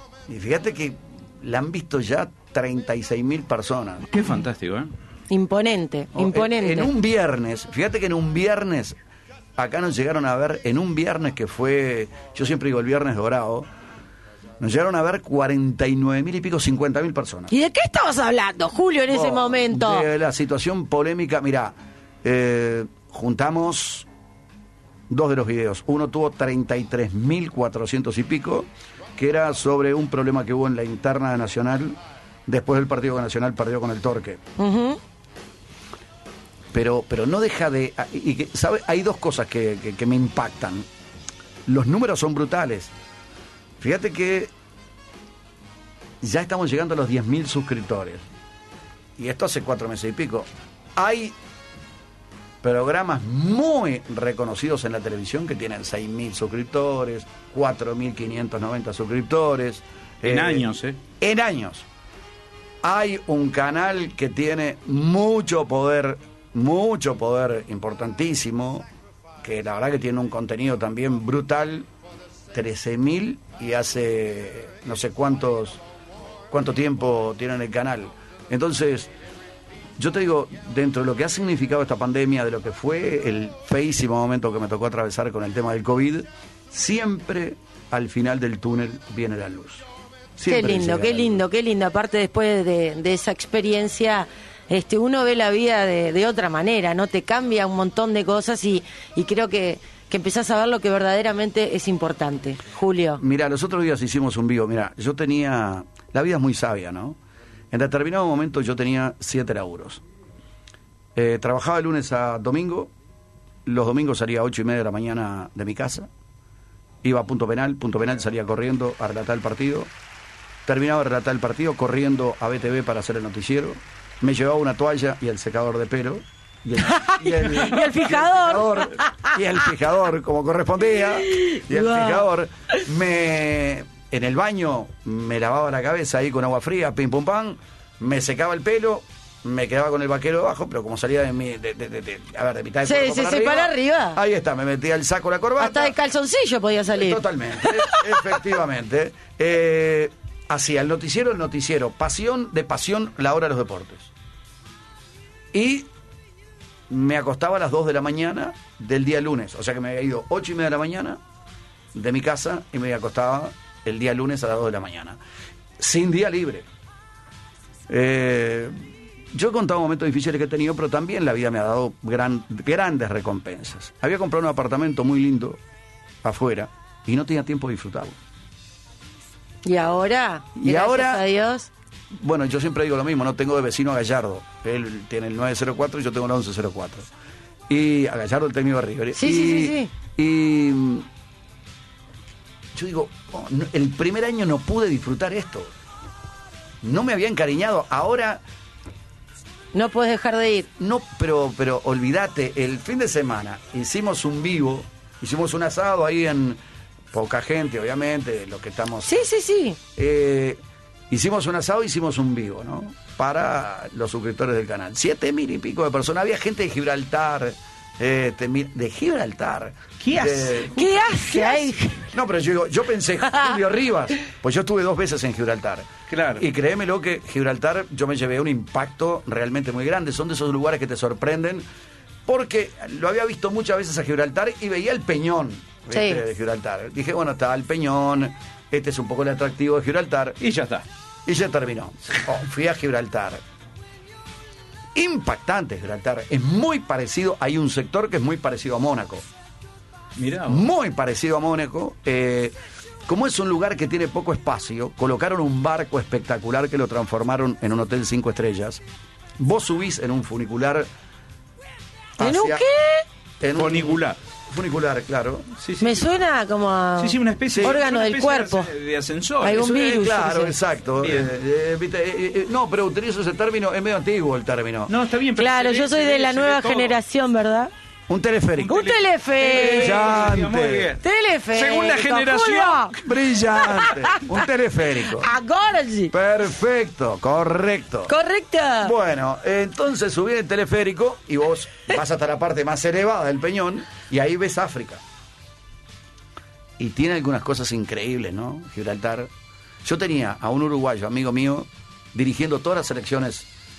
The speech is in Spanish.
Y fíjate que la han visto ya 36 mil personas. Qué fantástico, ¿eh? Imponente, Oh, imponente. En, en un viernes, fíjate que en un viernes, acá nos llegaron a ver, en un viernes que fue, yo siempre digo el viernes dorado, nos llegaron a ver 49 mil y pico, 50 mil personas. ¿Y de qué estabas hablando, Julio, en ese momento? De la situación polémica, mira, eh, juntamos dos de los videos. Uno tuvo 33.400 y pico, que era sobre un problema que hubo en la interna de Nacional después del partido que Nacional perdió con el Torque. Pero, pero no deja de... Y que, ¿sabe? Hay dos cosas que, que- que me impactan. Los números son brutales. Fíjate que ya estamos llegando a los 10.000 suscriptores. Y esto hace cuatro meses y pico. Hay programas muy reconocidos en la televisión que tienen 6.000 suscriptores, 4.590 suscriptores. En Eh, años, ¿eh? En años. Hay un canal que tiene mucho poder, mucho poder importantísimo, que la verdad que tiene un contenido también brutal, 13.000 y hace no sé cuántos cuánto tiempo tienen el canal. Entonces, yo te digo, dentro de lo que ha significado esta pandemia, de lo que fue el feísimo momento que me tocó atravesar con el tema del COVID, siempre al final del túnel viene la luz. Qué lindo, qué lindo, qué lindo. Aparte, después de, de esa experiencia, este, uno ve la vida de, otra manera, ¿no? Te cambia un montón de cosas y, y creo que, que empezás a ver lo que verdaderamente es importante. Julio. Mira, los otros días hicimos un vivo. Mira, yo tenía. La vida es muy sabia, ¿no? En determinado momento yo tenía siete laburos. Eh, trabajaba de lunes a domingo. Los domingos salía a ocho y media de la mañana de mi casa. Iba a punto penal. Punto penal salía corriendo a relatar el partido. Terminaba de relatar el partido corriendo a BTV para hacer el noticiero. Me llevaba una toalla y el secador de pelo. Y el, Y el fijador. y el fijador, como correspondía. Y el fijador. Me, en el baño me lavaba la cabeza ahí con agua fría, pim pum pam. Me secaba el pelo. Me quedaba con el vaquero debajo, pero como salía de mi. De, de- a ver, de mitad de Sí, sí, para sí, para arriba. Ahí está, me metía el saco, la corbata. Hasta de calzoncillo podía salir. Totalmente, efectivamente. Eh, hacía el noticiero, el noticiero. Pasión de pasión, la hora de los deportes. Y me acostaba a las 2 de la mañana del día lunes. O sea que me había ido 8 y media de la mañana de mi casa y me acostaba el día lunes a las 2 de la mañana. Sin día libre. Eh, yo he contado momentos difíciles que he tenido, pero también la vida me ha dado gran- grandes recompensas. Había comprado un apartamento muy lindo afuera y no tenía tiempo de disfrutarlo. Y ahora, Y gracias ahora- a Dios, Bueno, yo siempre digo lo mismo, no tengo de vecino a Gallardo. Él tiene el 904 y yo tengo el 1104. Y a Gallardo el técnico de River. Sí, y, sí, sí, Y mm, yo digo, oh, no, el primer año no pude disfrutar esto. No me había encariñado. Ahora no puedes dejar de ir. No, pero, pero olvídate, el fin de semana hicimos un vivo, hicimos un asado ahí en poca gente, obviamente, lo que estamos. Sí, sí, sí. Eh, hicimos un asado, hicimos un vivo, ¿no? Para los suscriptores del canal. Siete mil y pico de personas. Había gente de Gibraltar, este, de Gibraltar. ¿Qué de- hace? ¿Qué hace ahí? no, pero yo digo, yo pensé Julio Rivas, pues yo estuve dos veces en Gibraltar. Claro. Y créemelo que Gibraltar yo me llevé un impacto realmente muy grande. Son de esos lugares que te sorprenden. Porque lo había visto muchas veces a Gibraltar y veía el peñón de Gibraltar. Dije, bueno, está el peñón, este es un poco el atractivo de Gibraltar. Y ya está. Y ya terminó. Oh, fui a Gibraltar. impactante Gibraltar. Es muy parecido, hay un sector que es muy parecido a Mónaco. Mirá. Muy parecido a Mónaco. eh, como es un lugar que tiene poco espacio, colocaron un barco espectacular que lo transformaron en un hotel cinco estrellas. Vos subís en un funicular. ¿En un qué? En un Funicular. Claro. Sí, sí. Me suena como a Sí, sí, una especie órgano una del especie cuerpo. de ascensor. Algún Eso virus. claro, exacto. Eh, eh, eh, no, pero utilizo ese término, es medio antiguo el término. No, está bien. pero Claro, yo soy de la nueva generación, ¿verdad? Un teleférico. Un teleférico. Brillante. Muy bien. Teleférico. Según la generación. Brillante. Un teleférico. Ahora sí. Perfecto, correcto. Correcto. Bueno, entonces subí el teleférico y vos vas hasta la parte más elevada del peñón y ahí ves África. Y tiene algunas cosas increíbles, ¿no? Gibraltar. Yo tenía a un uruguayo, amigo mío, dirigiendo todas las selecciones